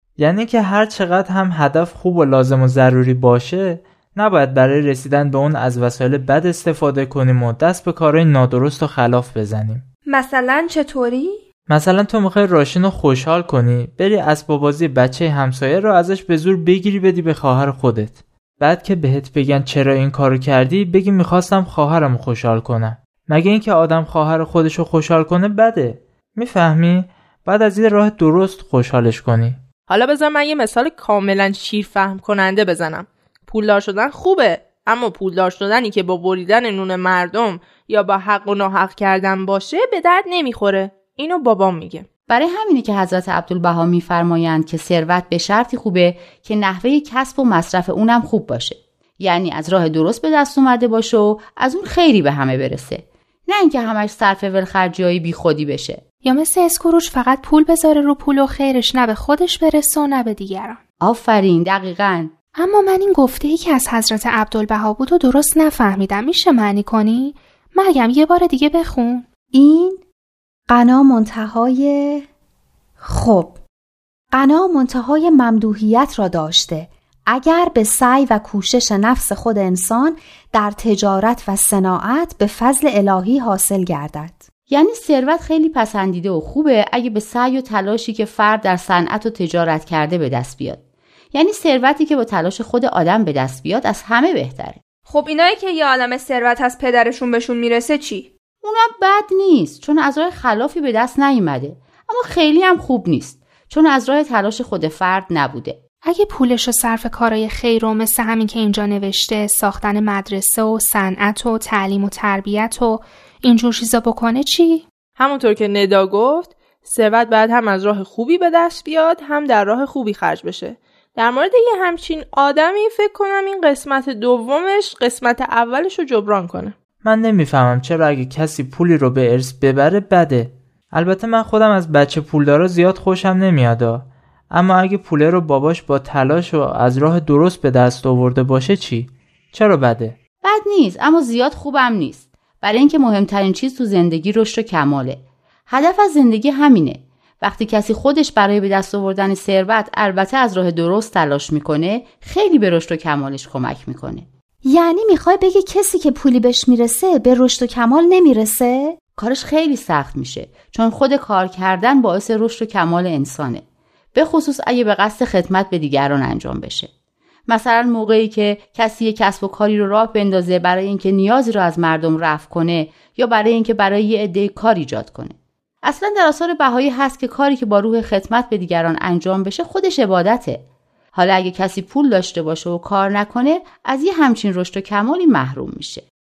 یعنی که هر چقدر هم هدف خوب و لازم و ضروری باشه نباید برای رسیدن به اون از وسایل بد استفاده کنیم و دست به کارهای نادرست و خلاف بزنیم. مثلا چطوری؟ مثلا تو می‌خوای راشین رو خوشحال کنی بری اسباب بازی بچه همسایه رو ازش به زور بگیری بدی به خواهر خودت. بعد که بهت بگن چرا این کارو کردی بگی می‌خواستم خواهرم خوشحال کنم. مگه اینکه آدم خواهر خودش رو خوشحال کنه بده. می‌فهمی؟ بعد از این راه درست خوشحالش کنی. حالا بذار من یه مثال کاملا شیر فهم کننده بزنم. پولدار شدن خوبه اما پولدار شدنی که با بریدن نون مردم یا با حق و ناحق کردن باشه به درد نمی‌خوره. اینو بابام میگه. برای همینه که حضرت عبدالبها میفرمایند که ثروت به شرطی خوبه که نحوه کسب و مصرف اونم خوب باشه. یعنی از راه درست به دست اومده باشه و از اون خیری به همه برسه. نه اینکه همش صرف ولخرجی بی خودی بشه. یا مثل اسکروش فقط پول بذاره رو پول و خیرش نه به خودش برسه و نه به دیگران. آفرین دقیقا. اما من این گفته ای که از حضرت عبدالبها بود و درست نفهمیدم میشه معنی کنی؟ مریم یه بار دیگه بخون. این قنا منتهای خب. قنا منتهای ممدوحیت را داشته. اگر به سعی و کوشش نفس خود انسان در تجارت و صناعت به فضل الهی حاصل گردد. یعنی ثروت خیلی پسندیده و خوبه اگه به سعی و تلاشی که فرد در صنعت و تجارت کرده به دست بیاد. یعنی ثروتی که با تلاش خود آدم به دست بیاد از همه بهتره. خب اینایی که یه عالم ثروت از پدرشون بهشون می‌رسه چی؟ اونم بد نیست چون از راه خلافی به دست نیومده. اما خیلی هم خوب نیست چون از راه تلاش خود فرد نبوده. اگه پولش رو صرف کارای خیر و مثل همین که اینجا نوشته ساختن مدرسه و صنعت و تعلیم و تربیت و اینجور چیزا بکنه چی؟ همونطور که ندا گفت ثروت بعد هم از راه خوبی به دست بیاد هم در راه خوبی خرج بشه. در مورد یه همچین آدمی فکر کنم این قسمت دومش قسمت اولش رو جبران کنه. من نمی‌فهمم چرا اگه کسی پولی رو به ارث ببره بده. البته من خودم از بچه پولدارا زیاد خوشم نمیادا اما اگه پوله رو باباش با تلاش و از راه درست به دست آورده باشه چی؟ چرا بده؟ بد نیست اما زیاد خوبم نیست. برای اینکه مهمترین چیز تو زندگی رشد و کماله. هدف از زندگی همینه. وقتی کسی خودش برای به دست آوردن ثروت البته از راه درست تلاش می‌کنه خیلی به رشد و کمالش کمک می‌کنه. یعنی می‌خوای بگی کسی که پولی بهش می‌رسه به رشد و کمال نمی‌رسه؟ کارش خیلی سخت میشه چون خود کار کردن باعث رشد و کمال انسانه. به خصوص اگه به قصد خدمت به دیگران انجام بشه. مثلا موقعی که کسی کسب و کاری رو راه بندازه برای اینکه نیازی رو از مردم رفع کنه یا برای اینکه برای یه عده کار ایجاد کنه. اصلا در آثار بهایی هست که کاری که با روح خدمت به دیگران انجام بشه خودش عبادته. حالا اگه کسی پول داشته باشه و کار نکنه از یه همچین رشد و کمالی محروم میشه.